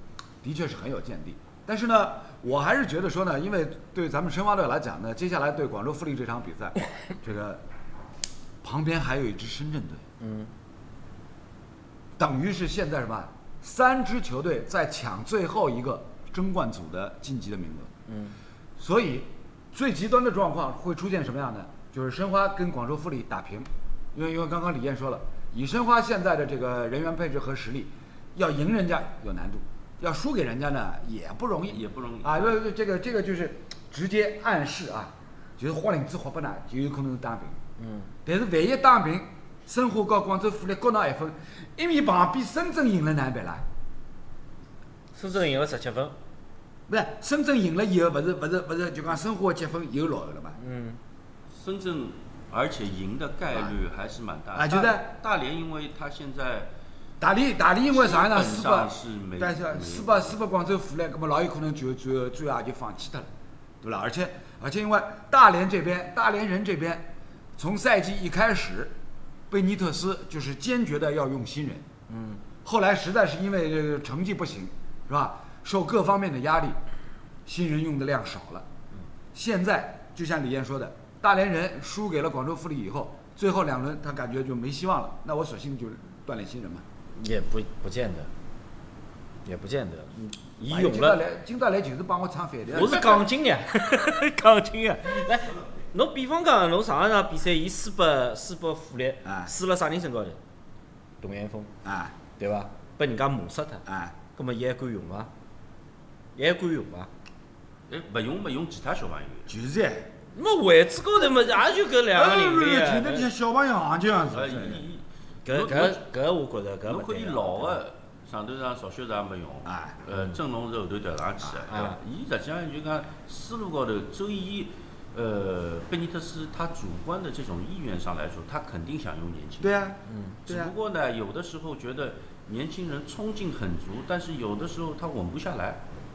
的确是很有见地。但是呢，我还是觉得说呢，因为对咱们申花队来讲呢，接下来对广州富力这场比赛，这个旁边还有一支深圳队，嗯，等于是现在什么？三支球队在抢最后一个争冠组的晋级的名额。嗯，所以最极端的状况会出现什么样呢？就是申花跟广州富力打平，因为因为刚刚李艳说了，以申花现在的这个人员配置和实力，要赢人家有难度，要输给人家呢也不容易，也不容易啊。因为这个这个就是直接暗示啊，就是花林子活不难，就有可能打平。嗯，但是万一打平，申花和广州富力各拿一分，因为旁边深圳赢了难办啦。深圳赢了十七分，不是深圳赢了以后，不是不是不是，就讲申花的积分又落后了嘛？嗯，深圳而且赢的概率还是蛮大的。啊就大在大连，因为他现在大连大连因为上一场输基本拨上是没，但是没有输拨输拨广州富力，那么老有可能就最后最后也就放弃掉了，对吧？而且而且因为大连这边大连人这边，从赛季一开始，贝尼特斯就是坚决的要用新人，嗯，后来实在是因为这个成绩不行，是吧？受各方面的压力，新人用的量少了。现在就像李燕说的，大连人输给了广州富力以后，最后两轮他感觉就没希望了，那我索性就锻炼新人嘛。也不不见得，也不见得，嗯，伊哎用金了大。来，金大来就是帮我唱反调。我是杠精呀， 杠精呀！来，侬比方讲，侬上一场比赛，伊输拨输拨富力啊，输了啥人身高头？董岩峰，啊对伐？被人家骂死脱，啊，葛么伊还敢用伐？伊还敢用伐？哎，勿用勿用其他小朋友，就是哎，那位置高头嘛，也就搿两个啊不人是力听哎得呀。像小朋友行就样子哎呃，。是伊搿侬搿搿，我觉着搿侬勿可对啊以呀。老啊个上头上赵学长没用，哎呃，阵容是后头调上去的，对伐啊？伊实际上就讲思路高头，周易，呃，贝尼特斯他主观的这种意愿上来说，他肯定想用年轻人。对啊，嗯，对只啊不，过呢，有的时候觉得年轻人冲劲很足，但是有的时候他稳不下来。